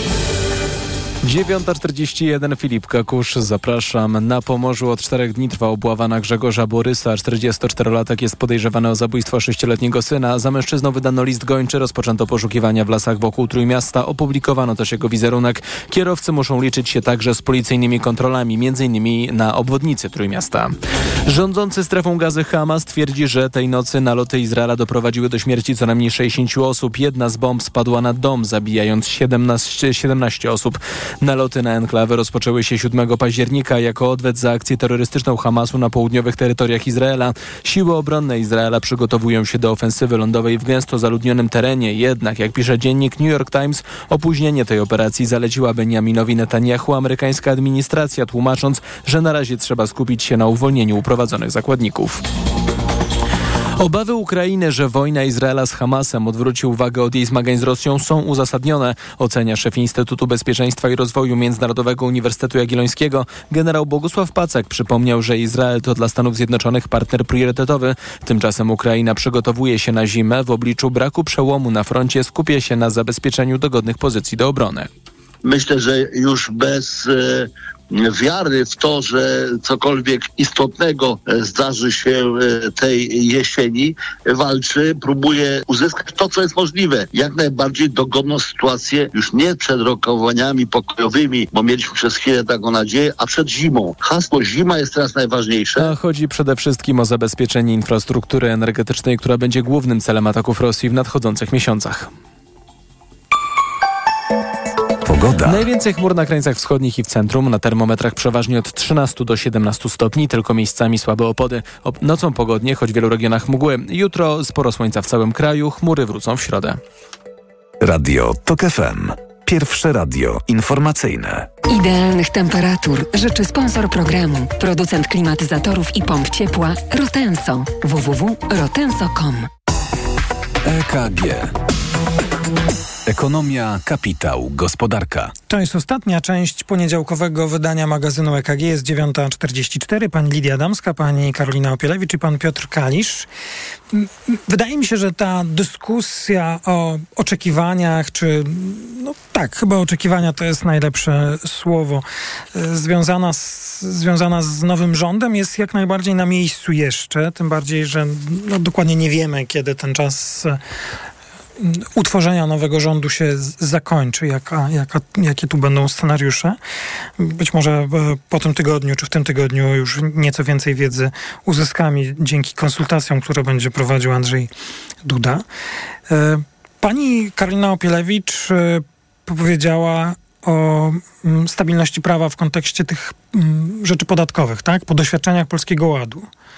9.41 Filip Kakusz, zapraszam. Na Pomorzu od czterech dni trwa obława na Grzegorza Borysa. 44-latek jest podejrzewany o zabójstwo sześcioletniego syna. Za mężczyzną wydano list gończy, rozpoczęto poszukiwania w lasach wokół Trójmiasta. Opublikowano też jego wizerunek. Kierowcy muszą liczyć się także z policyjnymi kontrolami, m.in. na obwodnicy Trójmiasta. Rządzący strefą gazy Hamas twierdzi, że tej nocy naloty Izraela doprowadziły do śmierci co najmniej 60 osób. Jedna z bomb spadła na dom, zabijając 17, 17 osób. Naloty na enklawę rozpoczęły się 7 października jako odwet za akcję terrorystyczną Hamasu na południowych terytoriach Izraela. Siły obronne Izraela przygotowują się do ofensywy lądowej w gęsto zaludnionym terenie. Jednak, jak pisze dziennik New York Times, opóźnienie tej operacji zaleciła Benjaminowi Netanyahu amerykańska administracja, tłumacząc, że na razie trzeba skupić się na uwolnieniu uprowadzonych zakładników. Obawy Ukrainy, że wojna Izraela z Hamasem odwróci uwagę od jej zmagań z Rosją są uzasadnione, ocenia szef Instytutu Bezpieczeństwa i Rozwoju Międzynarodowego Uniwersytetu Jagiellońskiego. Generał Bogusław Pacek przypomniał, że Izrael to dla Stanów Zjednoczonych partner priorytetowy. Tymczasem Ukraina przygotowuje się na zimę. W obliczu braku przełomu na froncie skupia się na zabezpieczeniu dogodnych pozycji do obrony. Myślę, że już bez e, wiary w to, że cokolwiek istotnego e, zdarzy się e, tej jesieni, walczy, próbuje uzyskać to, co jest możliwe. Jak najbardziej dogodną sytuację już nie przed rokowaniami pokojowymi, bo mieliśmy przez chwilę taką nadzieję, a przed zimą. Hasło zima jest teraz najważniejsze. A chodzi przede wszystkim o zabezpieczenie infrastruktury energetycznej, która będzie głównym celem ataków Rosji w nadchodzących miesiącach. Pogoda. Najwięcej chmur na krańcach wschodnich i w centrum. Na termometrach przeważnie od 13 do 17 stopni, tylko miejscami słabe opady. Ob nocą pogodnie, choć w wielu regionach mgły. Jutro sporo słońca w całym kraju, chmury wrócą w środę. Radio TOK FM. Pierwsze radio informacyjne. Idealnych temperatur życzy sponsor programu, producent klimatyzatorów i pomp ciepła Rotenso. www.rotenso.com EKG. Ekonomia, kapitał, gospodarka. To jest ostatnia część poniedziałkowego wydania magazynu EKG. Jest 9.44. Pani Lidia Damska, pani Karolina Opielewicz i pan Piotr Kalisz. Wydaje mi się, że ta dyskusja o oczekiwaniach, czy no tak, chyba oczekiwania to jest najlepsze słowo, związana z, związana z nowym rządem jest jak najbardziej na miejscu jeszcze. Tym bardziej, że no, dokładnie nie wiemy, kiedy ten czas utworzenia nowego rządu się zakończy, jaka, jaka, jakie tu będą scenariusze. Być może e, po tym tygodniu, czy w tym tygodniu już nieco więcej wiedzy uzyskamy dzięki konsultacjom, które będzie prowadził Andrzej Duda. E, pani Karolina Opielewicz e, powiedziała o mm, stabilności prawa w kontekście tych mm, rzeczy podatkowych, tak? Po doświadczeniach Polskiego Ładu.